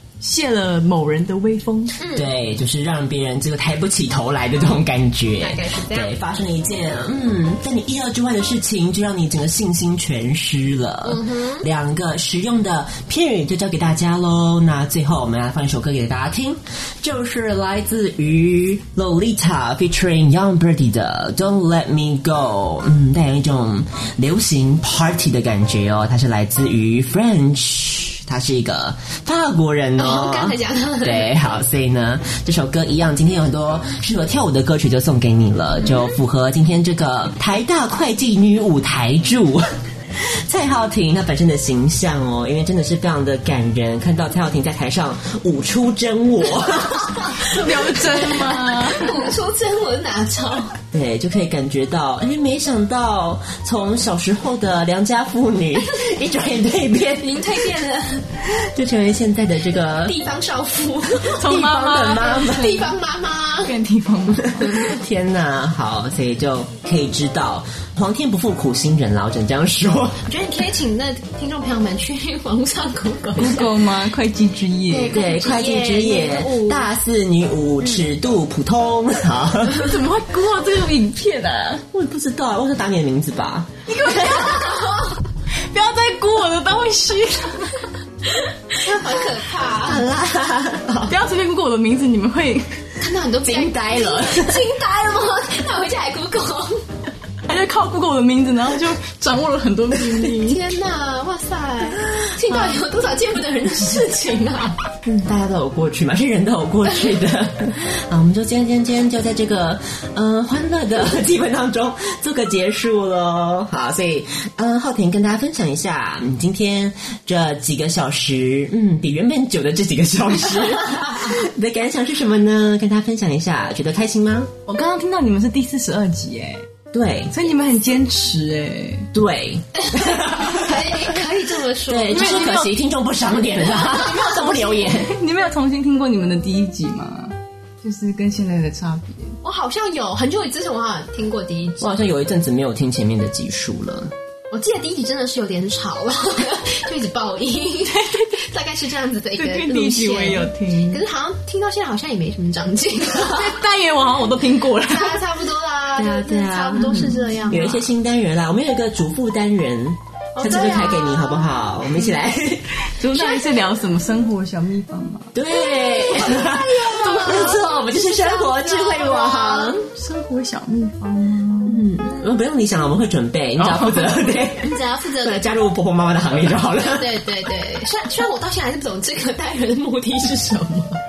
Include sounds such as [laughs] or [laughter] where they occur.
泄了某人的威风。对，就是让别人这个抬不起头来的这种感觉，大概是这样对，发生了一件嗯，在你意料之外的事情，就让你整个信心全失了。嗯两个实用的片语就交给大家喽。那最后我们来放一首歌给大家听，就是来自于 Lolita featuring Young Birdy 的 Don't Let Me Go，嗯，带有一种流行 party 的感觉哦。它是来自于 French。他是一个法国人哦，哦刚才讲到 [laughs] 的对，好，所以呢，这首歌一样，今天有很多适合跳舞的歌曲就送给你了，就符合今天这个台大会计女舞台柱。 [laughs] 蔡浩庭她本身的形象哦，因为真的是非常的感人，看到蔡浩庭在台上舞出真我， [laughs] 刘真 [laughs] 吗？舞出真啊我是哪招？对，就可以感觉到，哎，没想到从小时候的良家妇女， [laughs] 一转眼蜕变，您蜕变了 [laughs] 就成为现在的这个地方少妇，从妈妈地方的妈妈地方妈妈。变地方吗？天呐，好，所以就可以知道皇天不负苦心人啦，我只能这样说。我觉得你可以请那听众朋友们去网络上 Google 一下。 Google 吗？会计 [laughs] 之夜，对，会计之夜，大四女舞，尺度普通。好，怎么会 Google 这种影片啊？ [laughs] 我也不知道，我想打你的名字吧。不要再估我的东西了，好可怕， [laughs] 不要随便估我的名字，你们会 [laughs] 看到很多惊呆了，惊呆了吗？ [laughs] 那我回家也 Google。还在靠 Google 我的名字，然后就掌握了很多秘密。天哪，哇塞， [laughs] 听到底有多少见不得人的事情啊！嗯，大家都有过去嘛， [laughs] 是人都有过去的。 [laughs] 啊，我们就今天今天就在这个呃欢乐的气氛当中做个结束喽。好，所以嗯，浩婷跟大家分享一下，嗯，今天这几个小时，嗯，比原本久的这几个小时，你的感想是什么呢？跟大家分享一下，觉得开心吗？ [laughs] 我刚刚听到你们是第四十二集哎，对所以你们很坚持哎。对可以 [laughs] 可以这么说，对，就是可惜听众不赏脸 [laughs] 了，不留言。 [laughs] 你们有重新听过你们的第一集吗？就是跟现在的差别。我好像有很久之前我好像听过第一集我，好像有一阵子没有听前面的集数了。我记得第一集真的是有点吵， [laughs] 就一直爆音， [laughs] 大概是这样子的一个对，路第一集我也有线。听可。是好像听到现在好像也没什么长 [laughs] 进，单元哎我好像我都听过了。大概差不多啦，对啊对啊差不多是这样啊。有一些新单元啦，我们有一个主妇单元，下哦次就开给你好不好？我们一起 [laughs] 来，主那一次聊什么生活小秘方吗？对，哎没错， [laughs] 我们就是生活智慧王。生活小秘方吗？嗯，哦不用你想了，我们会准备，你只要负责，对，你只要负责哦 [laughs] 对，加入婆婆妈妈的行列就好了。对对对，虽然虽然我到现在还是不懂这个单元的目的是什么，